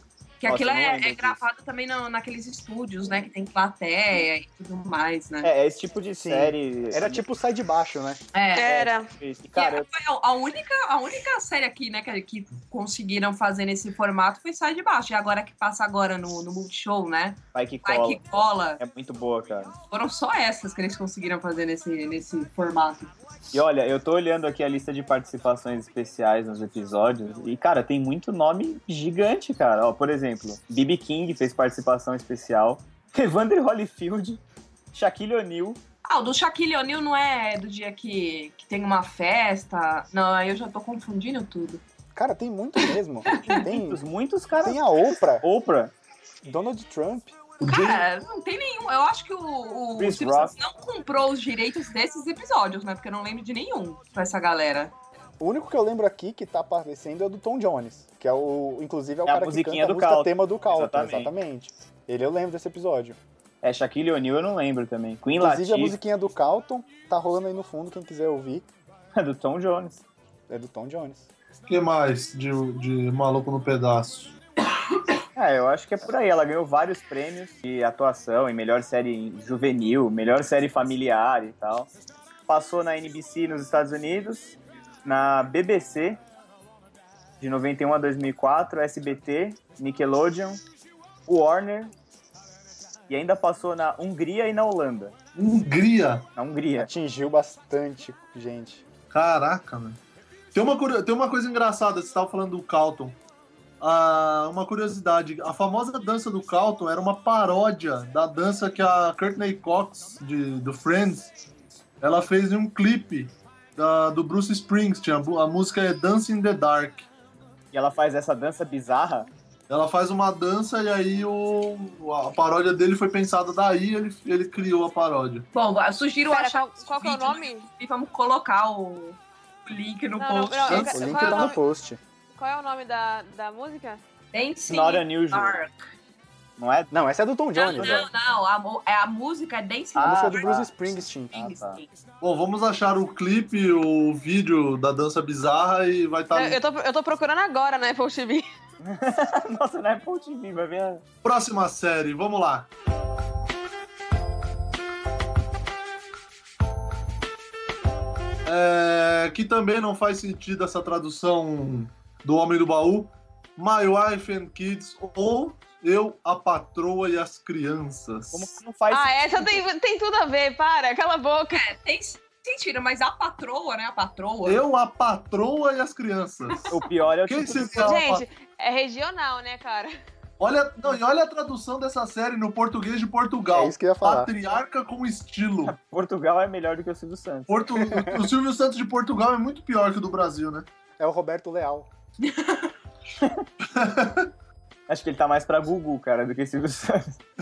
Que Nossa, aquilo eu não é, lembro é disso. gravado também na- naqueles estúdios, né? Que tem plateia e tudo mais, né? É, é esse tipo de Sim. série. Era tipo sai de baixo, né? É. Era. E, Que Cara, eu- foi a- a única, a única série aqui, né, que, que conseguiram fazer nesse formato foi Sai de Baixo. E agora que passa agora no, no Multishow, né? vai que Vai cola. que cola. É muito boa, cara. Foram só essas que eles conseguiram fazer nesse, nesse formato. E olha, eu tô olhando aqui a lista de participações especiais nos episódios e, cara, tem muito nome gigante, cara. Ó, por exemplo, B.B. King fez participação especial, Evander Holyfield, Shaquille O'Neal, Ah, o do Shaquille O'Neal não é do dia que, que tem uma festa. Não, aí eu já tô confundindo tudo. Cara, tem muito mesmo. Tem, muitos, muitos caras. tem a Oprah, Oprah, Donald Trump. Cara, não tem nenhum. Eu acho que o, o Chris Silvio Rock. Santos não comprou os direitos desses episódios, né? Porque eu não lembro de nenhum pra essa galera. O único que eu lembro aqui que tá aparecendo é o do Tom Jones, que é o, inclusive, é o É a cara que canta musiquinha a do música Carlton. tema do Carlton, Exatamente. exatamente. Ele eu lembro desse episódio. é Shaquille O'Neal, eu não lembro também. Queen Inclusive, a Latifah, musiquinha do Carlton tá rolando aí no fundo, quem quiser ouvir, do Tom Jones. é do Tom Jones. O que mais de, de maluco no pedaço? É, eu acho que é por aí. Ela ganhou vários prêmios de atuação em melhor série juvenil, melhor série familiar e tal. Passou na NBC nos Estados Unidos, na BBC de 91 a 2004, SBT, Nickelodeon, Warner e ainda passou na Hungria e na Holanda. Hungria. Na Hungria. Atingiu bastante gente. Caraca, mano. Tem uma, curio- tem uma coisa engraçada, você estava falando do Calton. Ah, uma curiosidade, a famosa dança do Calton era uma paródia da dança que a Courtney Cox, de, do Friends, ela fez em um clipe da- do Bruce Springsteen. A, bu- a música é Dance in the Dark. E ela faz essa dança bizarra. Ela faz uma dança e aí o, a paródia dele foi pensada daí ele, ele criou a paródia. Bom, eu sugiro Pera, achar qual, qual que é o vídeo, né? nome? E vamos colocar o o link Não, no não, post. não, eu Sim, quero- O link qual, é tá o no nome, post. qual é o nome da, da música? It's Dancing not in the unusual, Dark. Ah, não é? Não, essa é do Tom Não, Jones. ó. não, não. A, mu- é a música é Dancing A Ah, música é do tá. Ah, Bruce Springsteen. Ah, tá. Springsteen. Bom, vamos achar o clipe, o vídeo da dança bizarra e vai tá Tá estar. É, Eu, eu tô, eu tô procurando agora na Apple TV. Nossa, na Apple TV, vai ver. a- Próxima série, vamos lá. É, que também não faz sentido essa tradução do Homem do Baú. My Wife and Kids ou Eu, a Patroa e as Crianças. Como que não faz Ah, essa tem, tem tudo a ver, para, cala a boca. É, tem sentido, mas a patroa, né? A patroa. Eu, a Patroa e as Crianças. O pior é o Quem tipo se de- fala? Gente, é regional, né, cara? Olha, não, e olha a tradução dessa série no português de Portugal. É isso que eu ia falar. Patriarca com estilo. Portugal é melhor do que o Silvio Santos. Porto- o Silvio Santos de Portugal é muito pior que o do Brasil, né? É o Roberto Leal. Acho que ele tá mais pra Gugu, cara, do que Silvio Santos.